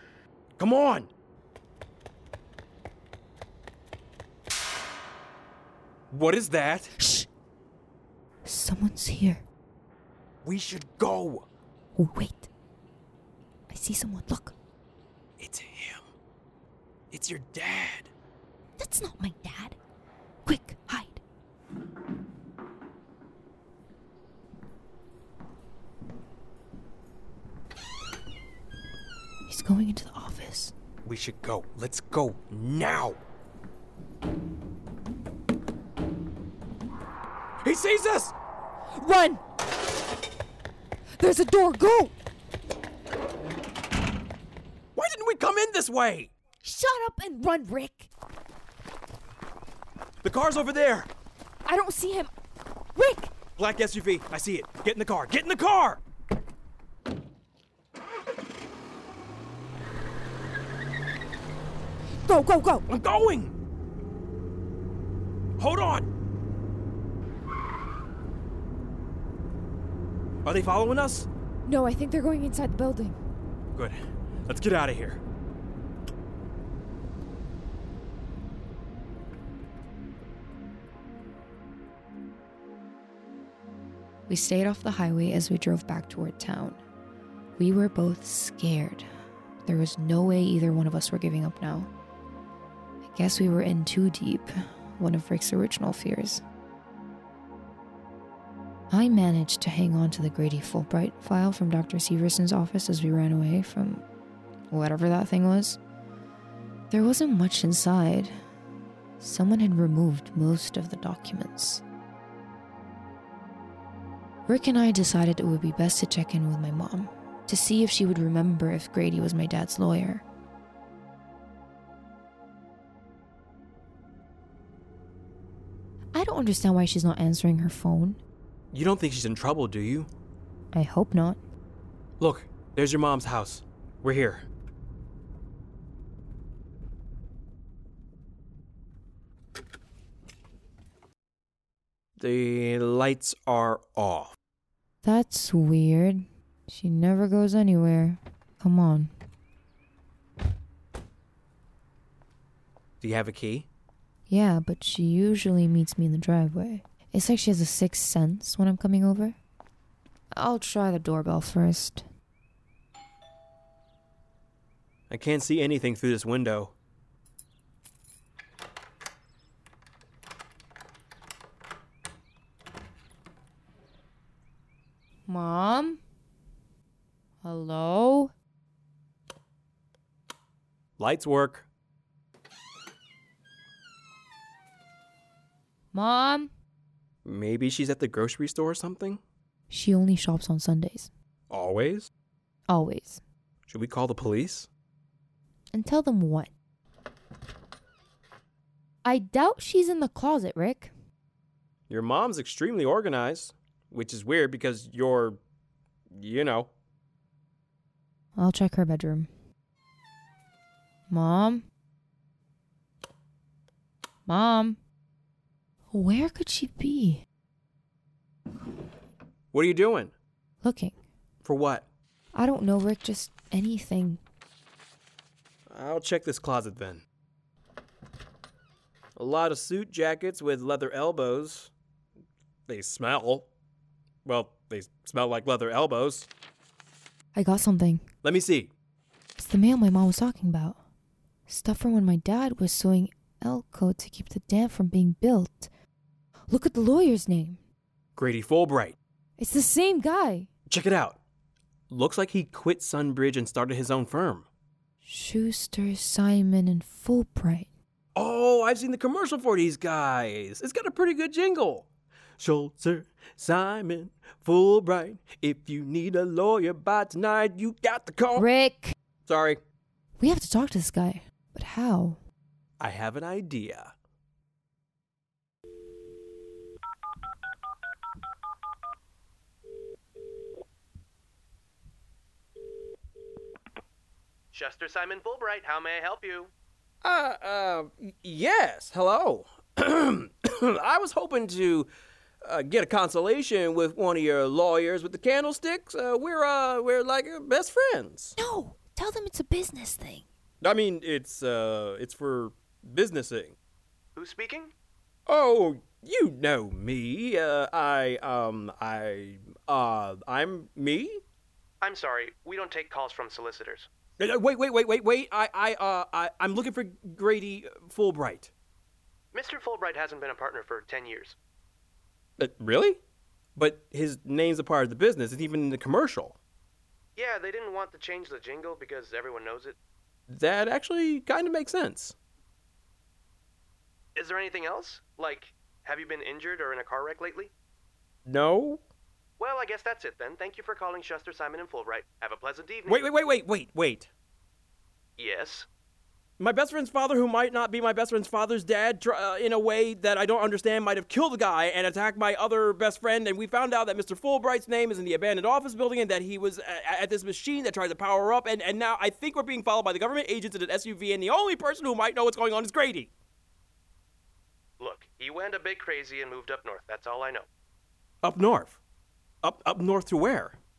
Come on! What is that? Shh! Someone's here. We should go! Wait. I see someone. Look. It's him. It's your dad. That's not my dad. Quick, hide. He's going into the office. We should go. Let's go now. He sees us! Run! There's a door. Go! Why didn't we come in this way? Shut up and run, Rick. The car's over there. I don't see him. Rick! Black SUV. I see it. Get in the car. Get in the car! Go, go, go! I'm going! Hold on! Are they following us? No, I think they're going inside the building. Good. Let's get out of here. We stayed off the highway as we drove back toward town. We were both scared. There was no way either one of us were giving up now. I guess we were in too deep, one of Rick's original fears. I managed to hang on to the Grady Fulbright file from Dr. Severson's office as we ran away from whatever that thing was. There wasn't much inside. Someone had removed most of the documents. Rick and I decided it would be best to check in with my mom to see if she would remember if Grady was my dad's lawyer. I don't understand why she's not answering her phone. You don't think she's in trouble, do you? I hope not. Look, there's your mom's house. We're here. The lights are off. That's weird. She never goes anywhere. Come on. Do you have a key? Yeah, but she usually meets me in the driveway. It's like she has a sixth sense when I'm coming over. I'll try the doorbell first. I can't see anything through this window. Mom? Hello? Lights work. Mom? Maybe she's at the grocery store or something? She only shops on Sundays. Always? Always. Should we call the police? And tell them what? I doubt she's in the closet, Rick. Your mom's extremely organized, which is weird because you're, you know. I'll check her bedroom. Mom? Mom? Where could she be? What are you doing? Looking. For what? I don't know, Rick, just anything. I'll check this closet then. A lot of suit jackets with leather elbows. They smell. Well, they smell like leather elbows. I got something. Let me see. It's the mail my mom was talking about. Stuff from when my dad was suing Elko to keep the dam from being built. Look at the lawyer's name. Grady Fulbright. It's the same guy. Check it out. Looks like he quit Sunbridge and started his own firm. Schuster, Simon, and Fulbright. Oh, I've seen the commercial for these guys. It's got a pretty good jingle. Schultzer, Simon, Fulbright. If you need a lawyer by tonight, you got the call. Rick! Sorry, We have to talk to this guy. But how? I have an idea. Chester Simon Fulbright, how may I help you? Uh, uh, y- yes. Hello. I was hoping to uh, get a consolation with one of your lawyers with the candlesticks. Uh, we're uh, we're like uh, best friends. No! Tell them it's a business thing. I mean, it's uh, it's for businessing. Who's speaking? Oh, you know me. Uh, I um, I uh, I'm me. I'm sorry, we don't take calls from solicitors. Uh, Wait, wait, wait, wait, wait. I I uh, I I'm looking for Grady Fulbright. Mr. Fulbright hasn't been a partner for 10 years. Uh, really? But his name's a part of the business. It's even in the commercial. Yeah, they didn't want to change the jingle because everyone knows it. that actually kind of makes sense. Is there anything else? Like, have you been injured or in a car wreck lately? No? Well, I guess that's it then. Thank you for calling Chester Simon and Fulbright. Have a pleasant evening. Wait, wait, wait, wait, wait, wait. Yes. My best friend's father, who might not be my best friend's father's dad, tr- uh, in a way that I don't understand, might have killed the guy and attacked my other best friend. And we found out that Mr. Fulbright's name is in the abandoned office building and that he was at, at this machine that tried to power up. And, and now I think we're being followed by the government agents in an SUV. And the only person who might know what's going on is Grady. Look, he went a bit crazy and moved up north. That's all I know. Up north. Up, up north to where?